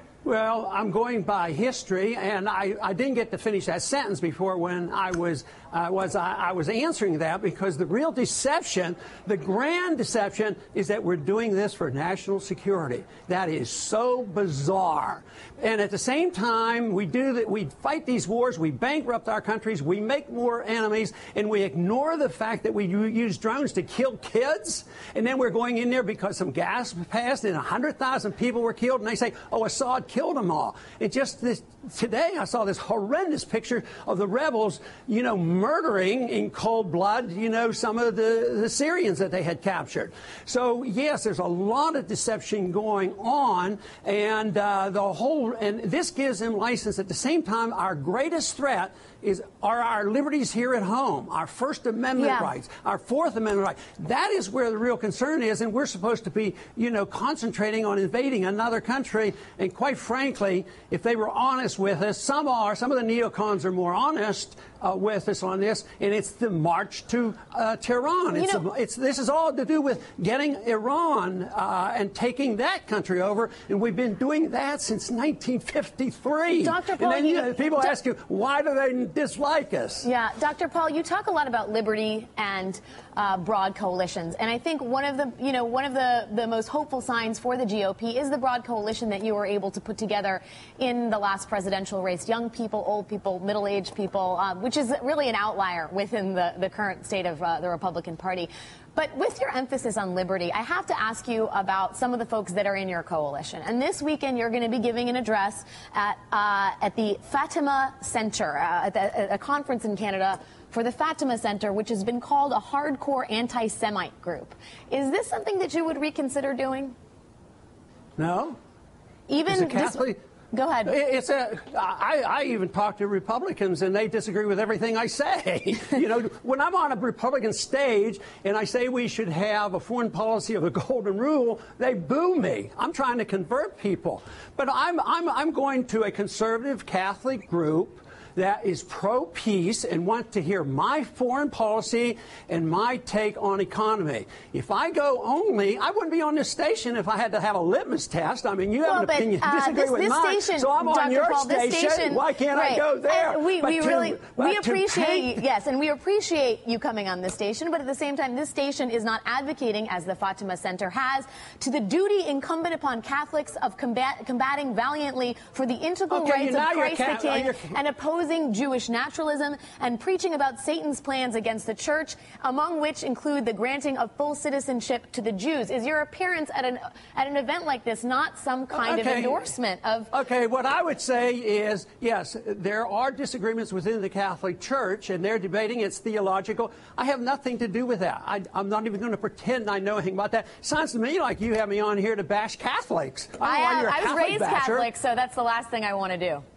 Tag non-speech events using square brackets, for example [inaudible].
Well, I'm going by history, and I, I didn't get to finish that sentence before when I was uh, was I, I, was answering that because the real deception, the grand deception, is that we're doing this for national security. That is so bizarre. And at the same time, we do that. We fight these wars. We bankrupt our countries. We make more enemies, and we ignore the fact that we use drones to kill kids. And then we're going in there because some gas passed and 100,000 people were killed, and they say, "Oh, Assad." Killed them all. And just this, today I saw this horrendous picture of the rebels, you know, murdering in cold blood, you know, some of the, the Syrians that they had captured. So, yes, there's a lot of deception going on, and uh, the whole, and this gives them license. At the same time, our greatest threat is are our liberties here at home, our First Amendment Yeah. rights, our Fourth Amendment rights. That is where the real concern is, and we're supposed to be, you know, concentrating on invading another country. And quite frankly, if they were honest with us, some are, some of the neocons are more honest uh, with us on this, and it's the march to uh, Tehran. You It's, know- a- it's this is all to do with getting Iran uh, and taking that country over, and we've been doing that since 1953. Dr. Paul, And then you- people ask you, why do they dislike us? Yeah, Dr. Paul, you talk a lot about liberty and uh, broad coalitions, and I think one of the, you know, one of the, the most hopeful signs for the GOP is the broad coalition that you were able to put together in the last presidential race. Young people, old people, middle-aged people, uh, which is really an outlier within the, the current state of uh, the Republican Party. But with your emphasis on liberty, I have to ask you about some of the folks that are in your coalition. And this weekend, you're going to be giving an address at uh, at the Fatima Center, uh, at, the, at a conference in Canada for the Fatima Center, which has been called a hardcore anti-Semite group. Is this something that you would reconsider doing? No? Even it this- Catholic? Go ahead. It- It's a. I, I even talk to Republicans and they disagree with everything I say. [laughs] you know, when I'm on a Republican stage and I say we should have a foreign policy of the [laughs] golden rule, they boo me. I'm trying to convert people, but I'm I'm I'm going to a conservative Catholic group that is pro peace and want to hear my foreign policy and my take on economy. If I go only, I wouldn't be on this station if I had to have a litmus test. I mean, you have Well, an but, opinion, uh, disagree this- with this mine, station, so I'm on your Paul, station. station- Why can't right. I go there? And we, we to- really we appreciate yes, and we appreciate you coming on this station. But at the same time, this station is not advocating, as the Fatima Center has, to the duty incumbent upon Catholics of combat, combating valiantly for the integral Okay, rights of Christ the King and opposing Jewish naturalism and preaching about Satan's plans against the church, among which include the granting of full citizenship to the Jews. Is your appearance at an at an event like this not some kind of endorsement of? Okay, what I would say is yes, there are disagreements within the Catholic Church, and they're debating it's theological. I have nothing to do with that. I, I'm not even going to pretend I know anything about that. Sounds to me like you have me on here to bash Catholics. I, I, know why am, uh, you're a I was Catholic raised basher. Catholic, so that's the last thing I want to do.